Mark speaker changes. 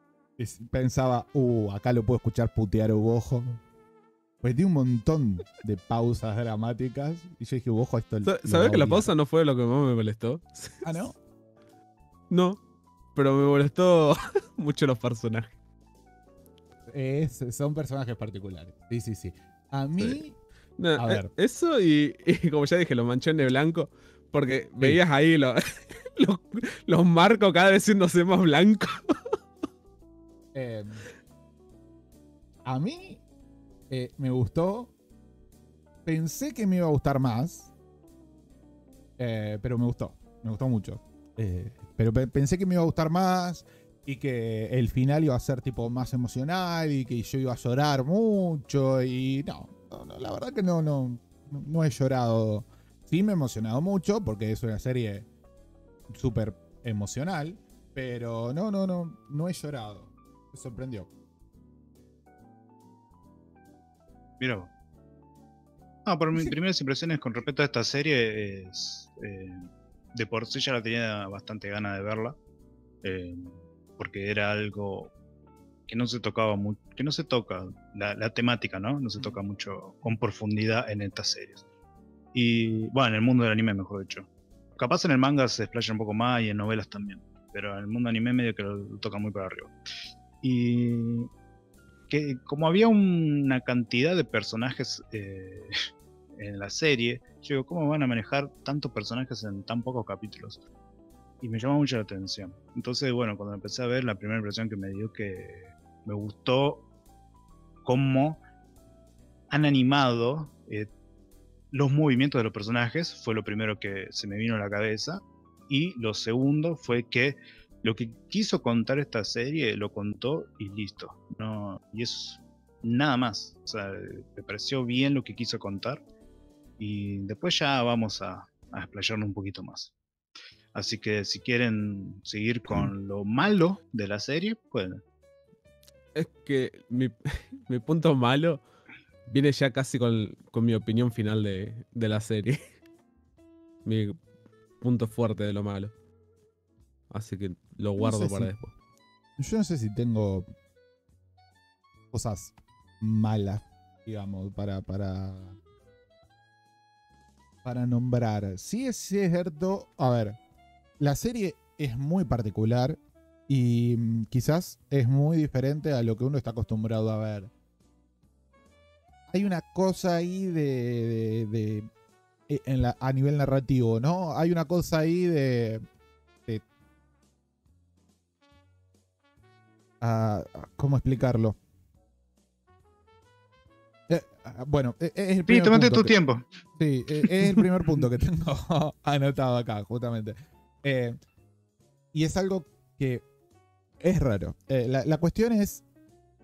Speaker 1: pensaba, uh, acá lo puedo escuchar putear a Ubojo. Pues di un montón de pausas dramáticas y yo dije, Ubojo, esto.
Speaker 2: ¿Sabes que la
Speaker 1: odiar".
Speaker 2: pausa no fue lo que más me molestó?
Speaker 1: Ah, ¿no?
Speaker 2: No. Pero me molestó mucho los personajes.
Speaker 1: Es- son personajes particulares. Sí, sí, sí. A mí.
Speaker 2: Sí. No,
Speaker 1: A
Speaker 2: eh,
Speaker 1: ver.
Speaker 2: Eso y, y como ya dije, los manchones blancos. Porque veías ahí lo- los, los marcos cada vez siéndose más blancos.
Speaker 1: eh, a mí eh, me gustó. Pensé que me iba a gustar más. eh, pero me gustó. Me gustó mucho. Pero pe- pensé que me iba a gustar más. Y que el final iba a ser tipo más emocional. Y que yo iba a llorar mucho. Y no. no, no, la verdad que no, no. no- No he llorado. Sí me he emocionado mucho. Porque es una serie súper emocional. Pero no, no, no. No he llorado. Me sorprendió.
Speaker 3: Mira vos. Ah, por mis
Speaker 1: Sí.
Speaker 3: primeras impresiones con respecto a esta serie es. eh, de por sí ya la tenía bastante ganas de verla. eh, porque era algo que no se tocaba mucho. Que no se toca. La, la temática, ¿no? No se toca mucho con profundidad en estas series. Y. Bueno, en el mundo del anime, mejor dicho. Capaz en el manga se explaya un poco más y en novelas también. Pero en el mundo anime medio que lo, lo toca muy para arriba. Y que como había una cantidad de personajes eh, en la serie, yo digo, ¿cómo van a manejar tantos personajes en tan pocos capítulos? Y me llamó mucho la atención. Entonces, bueno, cuando empecé a ver, la primera impresión que me dio que me gustó cómo han animado eh, los movimientos de los personajes, fue lo primero que se me vino a la cabeza. Y lo segundo fue que lo que quiso contar esta serie lo contó y listo. No, y es nada más. O sea, me pareció bien lo que quiso contar. Y después ya vamos a, a explayarnos un poquito más. Así que si quieren seguir con lo malo de la serie, pueden.
Speaker 2: Es que mi, mi punto malo viene ya casi con, con mi opinión final de, de la serie. mi punto fuerte de lo malo. Así que lo guardo
Speaker 1: sé
Speaker 2: para
Speaker 1: si-
Speaker 2: después.
Speaker 1: Yo no sé si tengo cosas malas, digamos, para, para, para nombrar. Sí es cierto, a ver, la serie es muy particular y mm, quizás es muy diferente a lo que uno está acostumbrado a ver. Hay una cosa ahí de, de- de- en la- a nivel narrativo, ¿no? Hay una cosa ahí de, de ¿Cómo explicarlo? Eh, ah, bueno, eh, es el
Speaker 3: Sí,
Speaker 1: primer
Speaker 3: tómate
Speaker 1: punto
Speaker 3: tu
Speaker 1: que-
Speaker 3: tiempo.
Speaker 1: Sí, es el primer punto que tengo anotado acá, justamente. Eh, y es algo que es raro. Eh, la, la cuestión es,